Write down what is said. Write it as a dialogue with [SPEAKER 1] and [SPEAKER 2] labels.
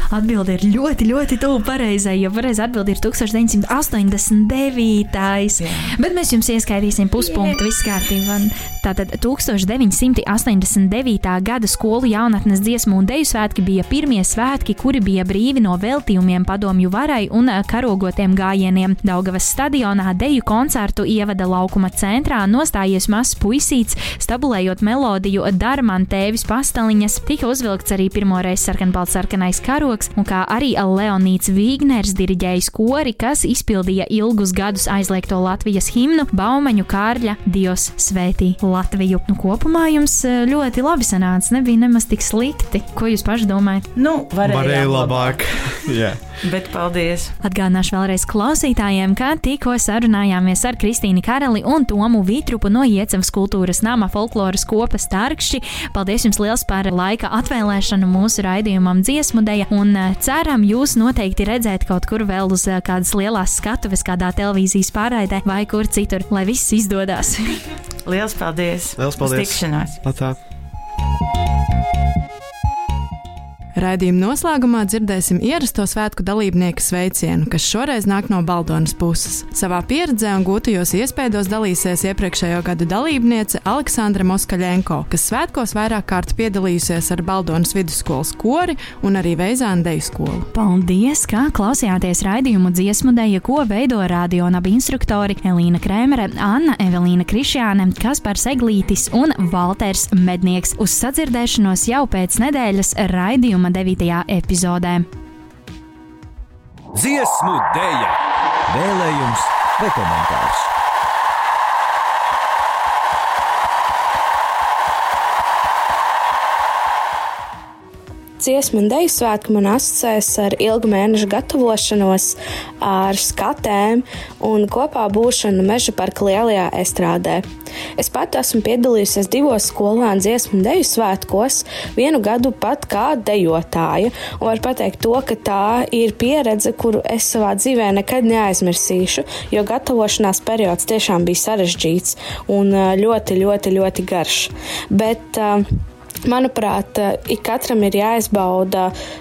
[SPEAKER 1] Atbilde ir ļoti, ļoti tuvu pareizai, jo pareizā atbilde ir 1989.
[SPEAKER 2] Jā.
[SPEAKER 1] Bet mēs jums ieskaitīsim puspunktu, viss kārtībā. Tātad 1989. gada skolu jaunatnes dziesmu un deju svētki bija pirmie svētki, kuri bija brīvi no veltījumiem padomju varai un ā, karogotiem gājieniem. Daugavas stadionā deju koncertu ievada laukuma centrā nostājies mazs puisīts, stabulējot melodiju Darman tēvis pastaliņas, tika uzvilkts arī pirmoreiz sarkanbalts sarkanais karoks, un kā arī Leonīts Vīgners diriģējis kori, kas izpildīja ilgus gadus aizliegto Latvijas himnu Baumaņu Kārļa Dievs svētī Latviju. Nu, kopumā jums eh, ļoti labi sanāca, nebija nemaz tik slikti. Ko jūs paši domājat?
[SPEAKER 2] Nu, varēja,
[SPEAKER 3] Varēja labāk. Jā.
[SPEAKER 2] Bet paldies!
[SPEAKER 1] Atgādināšu vēlreiz klausītājiem, ka tikko sarunājāmies ar Kristīnu Karali un Tomu Vitrupu no Iecevas kultūras nama folkloras kopas Tarkšķi. Paldies jums liels par laika atvēlēšanu mūsu raidījumam dziesmu deja un eh, ceram jūs noteikti redzēt kaut kur vēl uz eh, kādas lielās skatuves, kādā televīzijas pārraidē vai kur citur, lai viss izdodas.
[SPEAKER 2] Lielas paldies!
[SPEAKER 3] Liels paldies.
[SPEAKER 2] Uz tikšanās!
[SPEAKER 3] Atā.
[SPEAKER 4] Raidījuma noslēgumā dzirdēsim ierasto svētku dalībnieku sveicienu, kas šoreiz nāk no Baldonas puses. Savā pieredzē un gūtajos iespējos dalīsies iepriekšējo gadu dalībniece Aleksandra Moskaļenko, kas svētkos vairāk kārt piedalījusies ar Baldonas vidusskolas kori un arī Veizāna deju skolu.
[SPEAKER 1] Paldies, ka klausījāties raidījumu dziesmu deja, ko veido radionabi instruktori Elīna Krēmere, Anna Evelīna Krišjāne, Kaspars Eglītis un Valters Mednieks. Uz sadzirdēšanos jau pēc nedēļas raidījuma 9. epizodē.
[SPEAKER 5] Dziesmu dēļa, vēlējums vai komentārs.
[SPEAKER 6] Dziesmu un deju svētku man asociēs ar ilgu mēnešu gatavošanos, ar skatēm un kopā būšanu meža parka lielajā estrādē. Es pat esmu piedalījusies divos skolēnu dziesmu un deju svētkos, vienu gadu pat kā dejotāja, un var pateikt to, ka tā ir pieredze, kuru es savā dzīvē nekad neaizmirsīšu, jo gatavošanās periods tiešām bija sarežģīts un ļoti, ļoti, ļoti garš. Bet, manuprāt, ik katram ir jāizbauda